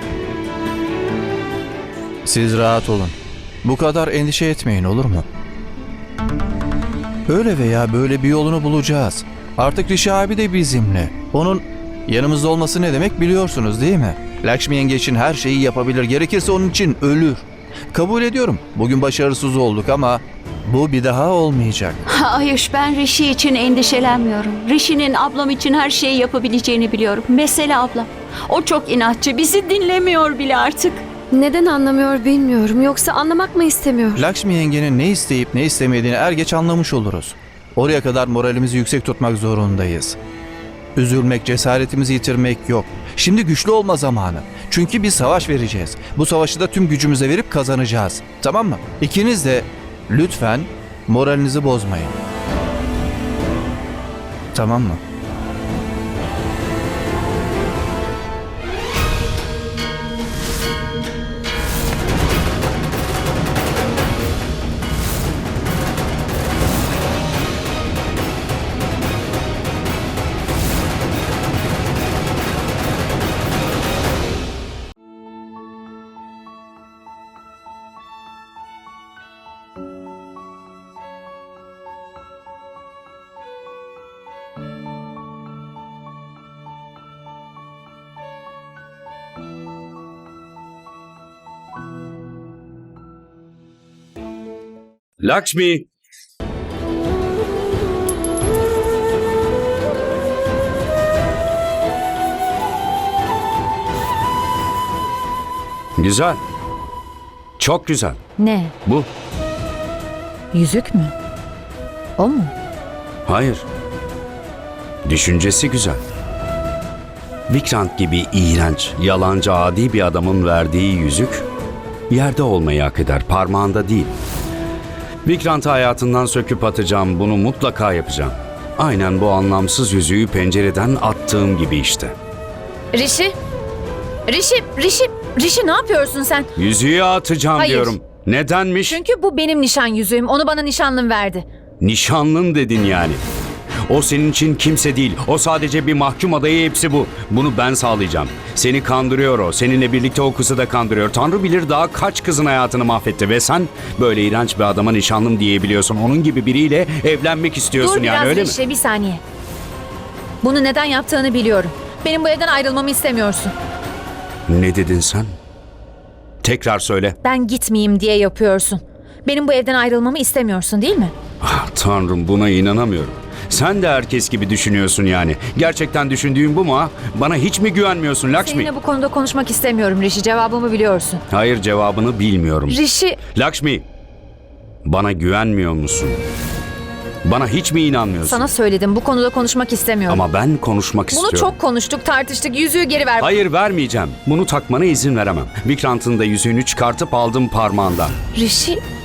Siz rahat olun. Bu kadar endişe etmeyin olur mu? Öyle veya böyle bir yolunu bulacağız. Artık Rişi abi de bizimle. Onun yanımızda olması ne demek biliyorsunuz değil mi? Lakshmi yenge her şeyi yapabilir. Gerekirse onun için ölür. Kabul ediyorum. Bugün başarısız olduk ama bu bir daha olmayacak. Hayır ben Rishi için endişelenmiyorum. Rishi'nin ablam için her şeyi yapabileceğini biliyorum. Mesele ablam. O çok inatçı. Bizi dinlemiyor bile artık. Neden anlamıyor bilmiyorum. Yoksa anlamak mı istemiyor? Lakshmi yengenin ne isteyip ne istemediğini er geç anlamış oluruz. Oraya kadar moralimizi yüksek tutmak zorundayız. Üzülmek, cesaretimizi yitirmek yok. Şimdi güçlü olma zamanı. Çünkü bir savaş vereceğiz. Bu savaşı da tüm gücümüze verip kazanacağız. Tamam mı? İkiniz de lütfen moralinizi bozmayın. Tamam mı? Lakshmi! Güzel. Çok güzel. Ne? Bu. Yüzük mü? O mu? Hayır. Düşüncesi güzel. Vikrant gibi iğrenç, yalancı adi bir adamın verdiği yüzük yerde olmayı hak eder, parmağında değil. Vikrant'ı hayatından söküp atacağım, bunu mutlaka yapacağım. Aynen bu anlamsız yüzüğü pencereden attığım gibi işte. Rişi? Rişi, Rişi, Rişi ne yapıyorsun sen? Yüzüğü atacağım Hayır. diyorum. Nedenmiş? Çünkü bu benim nişan yüzüğüm. Onu bana nişanlım verdi. Nişanlın dedin yani. O senin için kimse değil. O sadece bir mahkum adayı hepsi bu. Bunu ben sağlayacağım. Seni kandırıyor o. Seninle birlikte o kızı da kandırıyor. Tanrı bilir daha kaç kızın hayatını mahvetti. Ve sen böyle iğrenç bir adama nişanlım diyebiliyorsun. Onun gibi biriyle evlenmek istiyorsun Dur yani biraz öyle mi? Rişi, bir saniye. Bunu neden yaptığını biliyorum. Benim bu evden ayrılmamı istemiyorsun. Ne dedin sen? Tekrar söyle. Ben gitmeyeyim diye yapıyorsun. Benim bu evden ayrılmamı istemiyorsun değil mi? Ah, Tanrım buna inanamıyorum. Sen de herkes gibi düşünüyorsun yani. Gerçekten düşündüğün bu mu ha? Bana hiç mi güvenmiyorsun Lakshmi? Seninle bu konuda konuşmak istemiyorum Rişi. Cevabımı biliyorsun. Hayır cevabını bilmiyorum. Rişi, Lakshmi, bana güvenmiyor musun? Bana hiç mi inanmıyorsun? sana söyledim. Bu konuda konuşmak istemiyorum. Ama ben konuşmak Bunu istiyorum. çok konuştuk, tartıştık. Yüzüğü geri ver. Hayır vermeyeceğim. Bunu takmana izin veremem. Vikrant'ın da yüzüğünü çıkartıp aldım parmağından. Rişi,